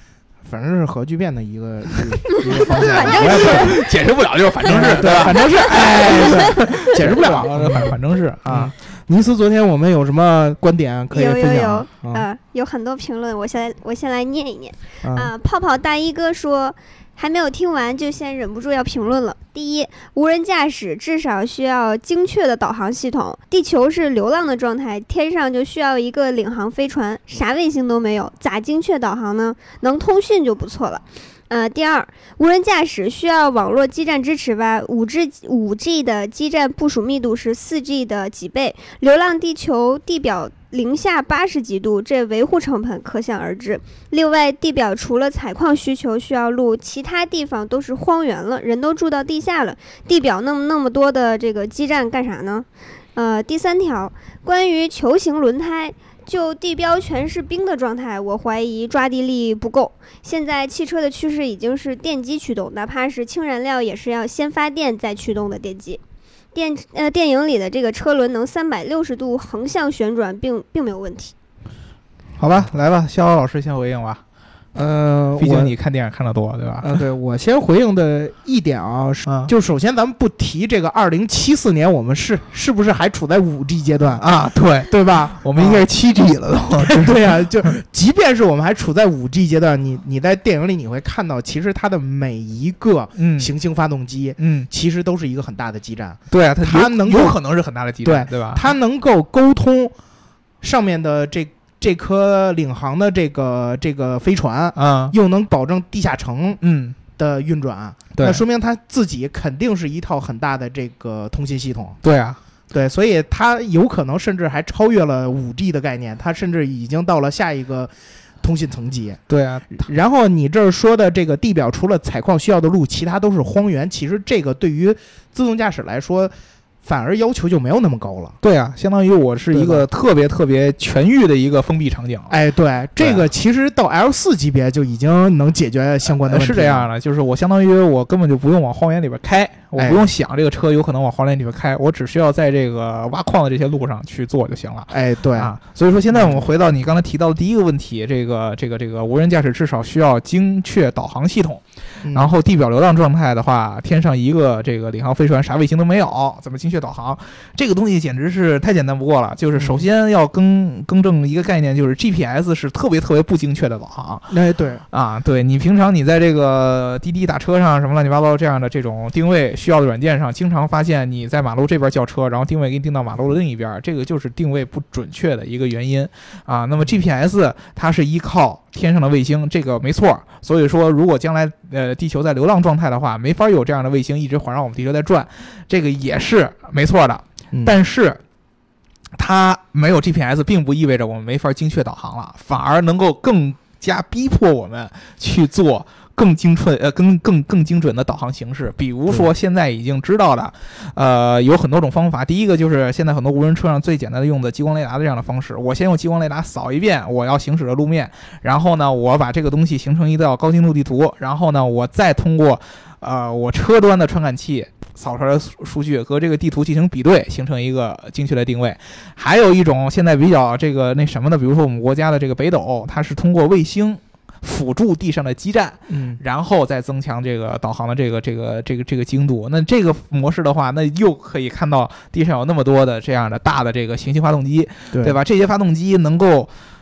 反正是核聚变的一个 一个一个方向。反正解释不了，就是反正是 对，反正是 哎， 对，解释不了。反反正是啊啊。，尼斯，昨天我们有什么观点可以有有分有享啊？啊呃，有很多评论，我先来我先来念一念啊啊。泡泡大衣哥说，还没有听完就先忍不住要评论了。第一，无人驾驶至少需要精确的导航系统，地球是流浪的状态，天上就需要一个领航飞船，啥卫星都没有，咋精确导航呢？能通讯就不错了。呃，第二，无人驾驶需要网络基站支持吧？五 G 五 G 的基站部署密度是四 G 的几倍，流浪地球地表零下八十几度，这维护成本可想而知。另外，地表除了采矿需求需要路，其他地方都是荒原了，人都住到地下了，地表那么那么多的这个基站干啥呢？呃，第三条，关于球形轮胎。就地标全是冰的状态，我怀疑抓地力不够。现在汽车的趋势已经是电机驱动，哪怕是氢燃料也是要先发电再驱动的电机。电呃电影里的这个车轮能三百六十度横向旋转并，并没有问题。好吧，来吧，逍遥老师先回应吧，呃，毕我竟你看电影看的多，对吧？啊，对我先回应的一点啊，是啊就首先咱们不提这个二零七四年我们是是不是还处在五 G 阶段啊？啊，对，对吧？啊我们应该是七 G 了 都。对呀、就即便是我们还处在五 G 阶段，你你在电影里你会看到，其实它的每一个嗯行星发动机，嗯，其实都是一个很大的基站，对啊，它它有能够有可能是很大的基站，对吧？它能够沟通上面的这这颗领航的这个这个飞船，啊，又能保证地下城嗯，的运转，对那说明它自己肯定是一套很大的这个通信系统。对啊，对，所以它有可能甚至还超越了五 G 的概念，它甚至已经到了下一个通信层级。对啊，然后你这儿说的这个地表除了采矿需要的路，其他都是荒原。其实这个对于自动驾驶来说，反而要求就没有那么高了。对啊，相当于我是一个特别特别全域的一个封闭场景。哎，对，这个其实到 L 四级别就已经能解决相关的呃问题。是这样，的，就是我相当于我根本就不用往荒原里边开，我哎不用想这个车有可能往荒原里边开，我只需要在这个挖矿的这些路上去做就行了。哎，对，啊，所以说现在我们回到你刚才提到的第一个问题，这个这个这个无人驾驶至少需要精确导航系统，嗯然后地表流浪状态的话，天上一个这个领航飞船啥卫星都没有，怎么精确导航？这个东西简直是太简单不过了。就是嗯首先要更更正一个概念，就是 GPS 是特别特别不精确的导航哎，对，啊。对你平常你在这个滴滴打车上什么乱七八糟这样的这种定位需要的软件上，经常发现你在马路这边叫车，然后定位给你定到马路的另一边，这个就是定位不准确的一个原因啊。那么 GPS 它是依靠天上的卫星，这个没错。所以说，如果将来呃地球在流浪状态的话，没法有这样的卫星一直环绕我们地球在转，这个也是没错的。嗯但是它没有 GPS，并不意味着我们没法精确导航了，反而能够更加逼迫我们去做。更精准呃，更更更精准的导航形式，比如说现在已经知道的，呃，有很多种方法。第一个就是现在很多无人车上最简单的用的激光雷达的这样的方式，我先用激光雷达扫一遍我要行驶的路面，然后呢，我把这个东西形成一道高精度地图，然后呢，我再通过呃我车端的传感器扫出来的数数据和这个地图进行比对，形成一个呃精确的定位。还有一种现在比较这个那什么的，比如说我们国家的这个北斗，它是通过卫星。辅助地上的基站，嗯，然后再增强这个导航的这个这个这个这个精度。那这个模式的话，那又可以看到地上有那么多的这样的大的这个行星发动机，对对？吧？这些发动机能够